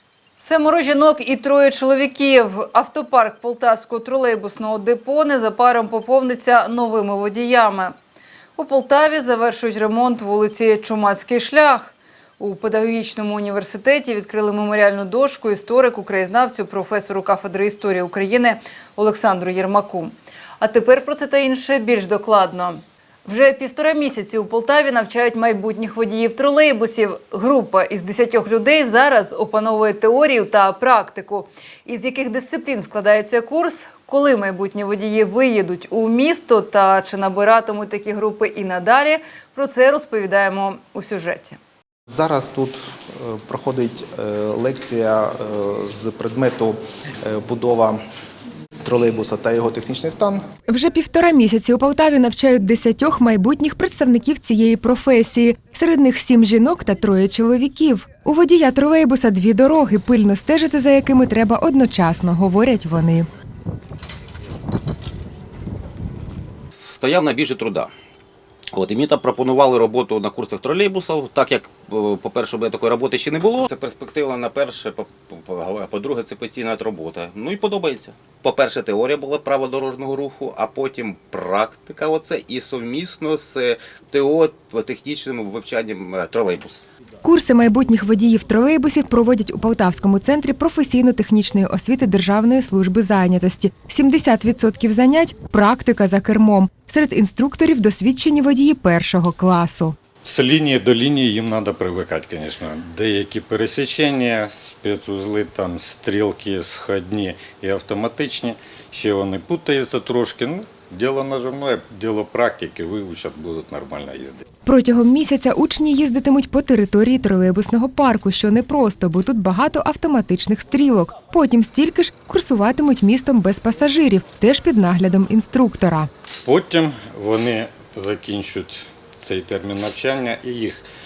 Семеро жінок і троє чоловіків. Автопарк Полтавського тролейбусного депо незабаром поповниться новими водіями. У Полтаві завершують ремонт вулиці Чумацький шлях. У педагогічному університеті відкрили меморіальну дошку історику, краєзнавцю, професору кафедри історії України Олександру Єрмаку. А тепер про це та інше більш докладно. Вже півтора місяці у Полтаві навчають майбутніх водіїв тролейбусів. Група із 10 людей зараз опановує теорію та практику. Із яких дисциплін складається курс, коли майбутні водії виїдуть у місто та чи набиратимуть такі групи і надалі. Про це розповідаємо у сюжеті. Зараз тут е, проходить е, лекція е, з предмету будова тролейбуса та його технічний стан. Вже півтора місяці у Полтаві навчають десятьох майбутніх представників цієї професії. Серед них сім жінок та троє чоловіків. У водія тролейбуса дві дороги, пильно стежити за якими треба одночасно, говорять вони. стояв на біржі труда. От, і мені там пропонували роботу на курсах тролейбусів, так як, по-перше, мене такої роботи ще не було. Це перспектива на перше, по- по- а по-друге, це постійна робота. Ну і подобається. По-перше, теорія була право дорожнього руху, а потім практика оце і совмісно з ТО технічним вивчанням е, тролейбуса. Курси майбутніх водіїв тролейбусів проводять у Полтавському центрі професійно-технічної освіти Державної служби зайнятості. 70% занять практика за кермом. Серед інструкторів досвідчені водії першого класу. З лінії до лінії їм треба привикати, звісно. Деякі пересічення, спецузли, там, стрілки, сходні і автоматичні. Ще вони путаються трошки. Ну, діло наживне, діло практики, вивчать, будуть нормально їздити. Протягом місяця учні їздитимуть по території тролейбусного парку, що непросто, бо тут багато автоматичних стрілок. Потім стільки ж курсуватимуть містом без пасажирів, теж під наглядом інструктора. Потім вони закінчують цей термін навчання і їх